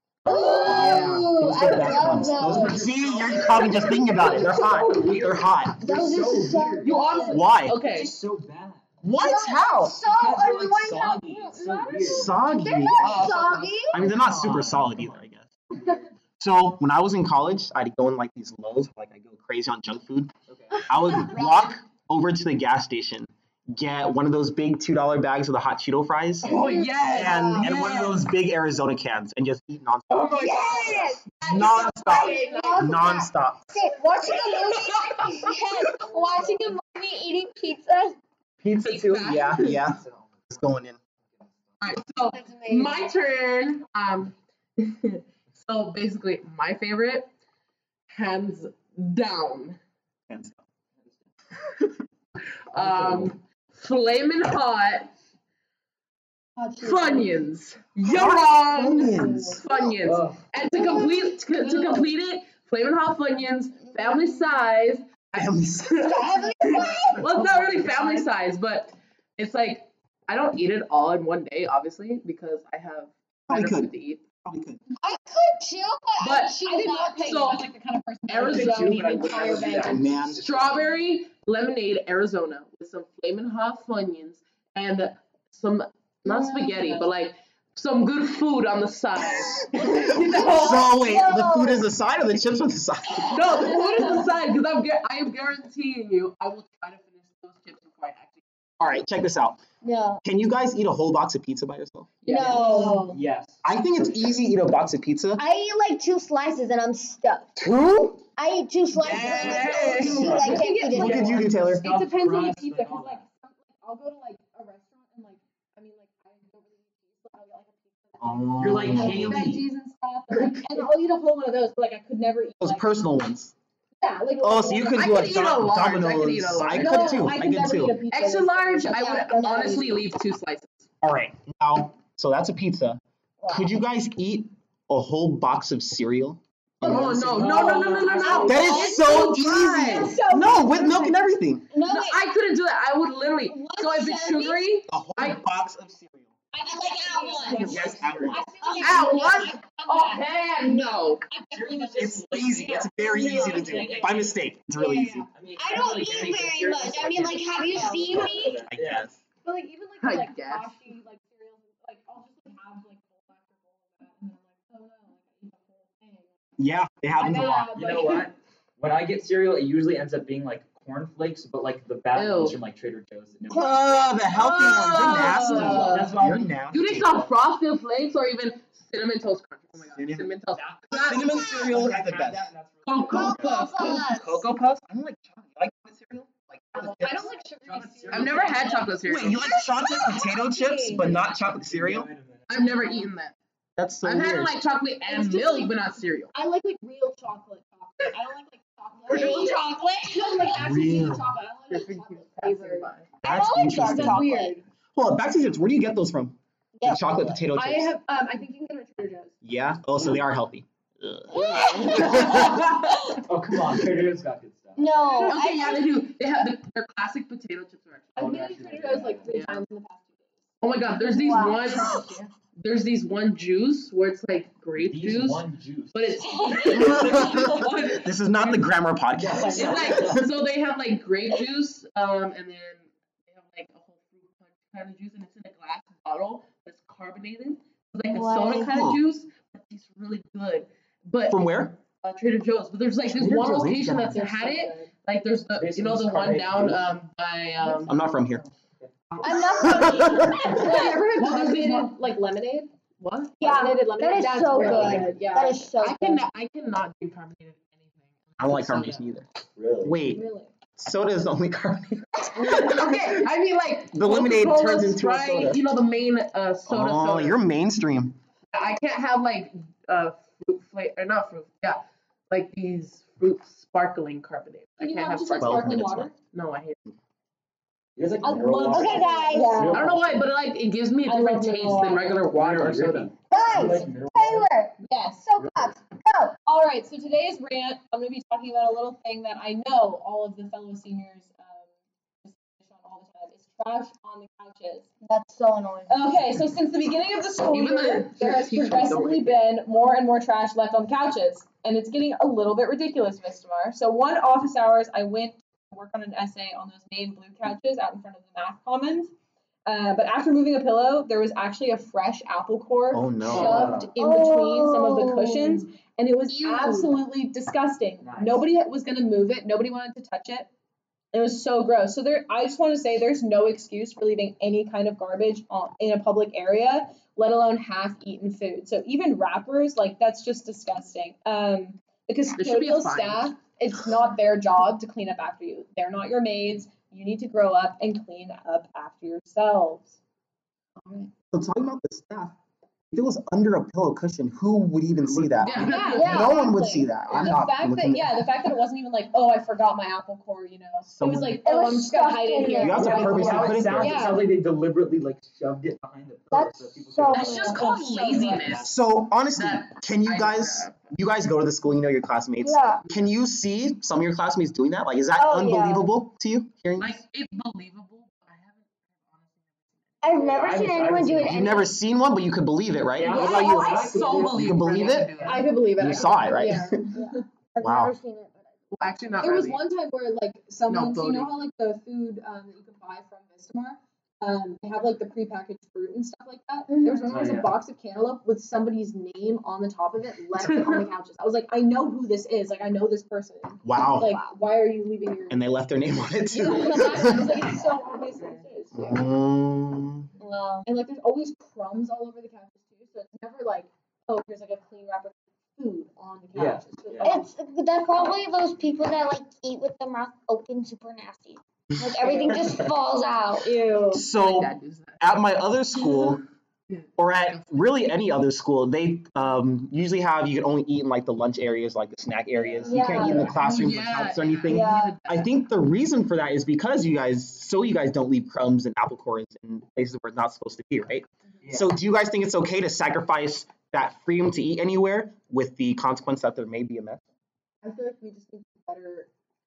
yeah. Ooh, Those are the I best love ones. Those are- those. see, you're probably just thinking about it. They're hot. They're hot. Those are so so weird. You honestly- Why? It's Okay. just so bad. What? No, How? So Because they're annoying. like soggy. It's so Why weird. Soggy. They're not Oh, soggy. I mean, they're not super solid either, I guess. So when I was in college, I'd go in like these lows, like I go crazy on junk food. Okay. I would walk over to the gas station, get one of those big two dollar bags of the hot Cheeto fries, and, Oh yes. and one of those big Arizona cans, and just eat nonstop, Oh my Yes. nonstop, I love that. nonstop. Sit, watching a movie. yes, watching a movie, eating pizza. Pizza too. Pizza. Yeah, yeah. It's going in. Alright, so That's amazing. my turn. Um so basically my favorite, hands down. Hands Um flamin' hot Hot cheese. Funyuns. You're wrong. Funyuns. Funyuns. Oh, And to complete to, to complete it, Flamin' Hot Funyuns, family size. Family size. Family size? well, it's not really family size, but it's like I don't eat it all in one day, obviously, because I have Probably better could. food to eat. Probably could. I could too, but, But I I choose not did not to. think So, I was like the kind of person that would Arizona- just eat an but I would entire never do bag. that. Man. Strawberry lemonade Arizona with some Flamin' Hot Funyuns and some not spaghetti, but like some good food on the side. So wait, the food is the side or the chips are the side? No, the food is aside because I'm gu- I am guaranteeing you I will try to finish those chips before I actually. All right, check this out. No. Can you guys eat a whole box of pizza by yourself? No. Yes. I think it's easy to eat a box of pizza. I eat like two slices and I'm stucked. Two? I eat two slices and I'm Yes. so confused. I can't eat What it. did you do, Taylor? It depends on the pizza, cause like some- Oh, You're like Oh, like Haley. veggies and stuff. And, like, and I'll eat a whole one of those, but like I could never eat. Those like, personal ones. Yeah, like. Oh, so you could I do could a, eat dom- a large. I could Domino's. eat a large. I no, could too. I I, could could never too. eat a pizza. Extra with- large, yeah, I would that's not honestly easy. leave two slices. All right. Now, so that's a pizza. Wow. Could you guys eat a whole box of cereal? Oh, in no, one no, sitting? no, no, no, no, no, no. That It's is so dry. easy. So No, with milk and everything. No, No, wait, I couldn't do that. I would literally. What So if it's jelly? sugary, A whole I- box of cereal. I I like at one. Yes, at once. at one, oh man, no. It's easy. It's very easy to do. By mistake, it's really easy. I don't eat very much. I mean, like, have you seen me? I guess. But like even like I with, like guess. Kashi, like cereals, like I'll just like have like bowl after bowl of that, and then I'm like, oh no, like I eat the whole thing. Yeah, it happens a "Oh, I lot. know, You but- know what? When I get cereal, it usually ends up being like cornflakes, but like the bad Ew. ones from like Trader Joe's. No, Oh, the healthy ones. You're nasty. Oh. That's why- You're nasty. You didn't call frosted flakes or even cinnamon toast crunch. Oh my god, Cinnamon- cinnamon toast. Cinnamon cereal is the best. Oh, Cocoa Puffs. Cocoa Puffs? I don't like chocolate. You like chocolate cereal? Like chocolate I chips? don't like sugary Chocolate cereal. cereal. I've never had chocolate cereal. Wait, you like chocolate potato chips, but not chocolate cereal? I've never eaten that. That's so I've had weird. like chocolate and It's just milk, like- but not cereal. I like like real chocolate chocolate. I don't like like chocolate. Real chocolate? No, like actually Real. real chocolate. I don't like chocolate flavor. That's I don't like dark interesting. chocolate. weird. Hold on, back to chips. Where do you get those from? The Yeah. chocolate potato I chips. have um I think you can get it at Trader Joe's. Yeah. Oh, so they are healthy. Ugh. Oh come on, Trader Joe's got good stuff. No. Okay, Oh, I- yeah, they do. They have the, their classic potato chips. Are actually- I've been at Trader Joe's like three Yeah. times in the past two days. oh my god, there's these Wow. one. There's these one juice where it's like grape These juice, one juice. but it's. this is not the grammar podcast. It's like so they have like grape juice, um, and then they have like a whole fruit punch kind of juice, and it's in a glass bottle that's carbonated, it's like a soda kind Wow. of juice, but tastes really good. But From where? uh, Trader Joe's, but there's like this Trader one Joe's, location yeah. that's They're had so it. good. Like there's the you know the one down um by um. I'm not from here. I'm not from here. Have you ever Well, had there's this carbonated like lemonade? What? Yeah, Carbonated lemonade. that is That's so really good. Yeah. that is so I good. cannot. I cannot do carbonated anything. I don't like carbonation either. really. Wait, Really. soda is the only carbonated. okay, I mean like The lemonade Coca-Cola, turns into a Sprite, soda. You know the main uh, soda. Oh, soda. you're mainstream. I can't have like uh fruit flavor or not fruit. Yeah, like these fruit sparkling carbonated. I Can you can't not have just like Twelve sparkling. sparkling minutes water? No, I hate. It. You guys like I mineral love- water? Okay, guys. Yeah. I don't know why, but it, like it gives me a I different love taste mineral than water. regular water or soda. You Guys, like mineral water? Taylor, Yes. soapbox, go. All right. So today's rant, I'm going to be talking about a little thing that I know all of the fellow seniors um, just finish on all the time. It's trash on the couches. That's so annoying. Okay. So since the beginning of the school Even year, the- there has teachers don't progressively like been more and more trash left on couches, and it's getting a little bit ridiculous, Miss Tamar. So one office hours, I went to work on an essay on those main blue couches out in front of the math commons. Uh, but after moving a pillow, there was actually a fresh apple core Oh no. shoved in between some of the cushions, and it was Ew. absolutely disgusting. Nice. Nobody was going to move it. Nobody wanted to touch it. It was so gross. So there, I just want to say there's no excuse for leaving any kind of garbage on, in a public area, let alone half-eaten food. So even wrappers, like that's just disgusting. Um, the There should be a custodial fine. staff, it's not their job to clean up after you. They're not your maids. You need to grow up and clean up after yourselves. So talking about the staff, if it was under a pillow cushion, who would even see that? Yeah. Yeah, no one would exactly. see that. I'm the not fact looking that yeah, the fact that it wasn't even like, oh, I forgot my apple core, you know. Someone- it was like, It oh, was I'm just gonna stuffed hide it in here. there. You have to Like, Like, purposely how put it it there. sounds, it Yeah. sounds like they deliberately like shoved it behind the pillow That's so people so- could- That's just Oh, called that's so laziness. So honestly, That can you I- guys you guys go to the school, you know your classmates. Yeah. Can you see some of your classmates doing that? Like is that Oh, yeah. unbelievable to you hearing Like this? it's believable. but I haven't honestly. I've never I seen was- I anyone was- do it. you've You've any- never seen one, but you could believe it, right? Yeah. What Yeah. about you? I- You can believe it? I could believe it. You I saw could- it, right? Yeah. I've Wow. never seen it. Well, actually, not There was really. one time where like someone, so you know voting. how like the food um, that you can buy from Vistamar, um, they have like the prepackaged fruit and stuff like that. There was, Mhm. Mm-hmm. there was Oh, yeah. a box of cantaloupe with somebody's name on the top of it left on the couches. I was like, I know who this is. Like, I know this person. Oh, Wow. Like, why are you leaving your? And they left their name on it Yeah, like, I was too. like, it's so obvious what it is. too. Mm. Wow. And like there's always crumbs all over the couches too, so it's never like, oh, here's like a clean wrap of food on the Yeah, couch. It's just, yeah. like, It's that's probably those people that like eat with their mouth open, super nasty. Like everything just falls out. Ew. So That is- at my other school, or at really any other school, they um, usually have you can only eat in like the lunch areas, like the snack areas. You can't eat in the Yeah. classrooms Yeah, or cups or anything. yeah. I think the reason for that is because you guys, so you guys don't leave crumbs and apple cores in places where it's not supposed to be, right? Yeah. So do you guys think it's okay to sacrifice that freedom to eat anywhere with the consequence that there may be a mess? I feel like we just need better,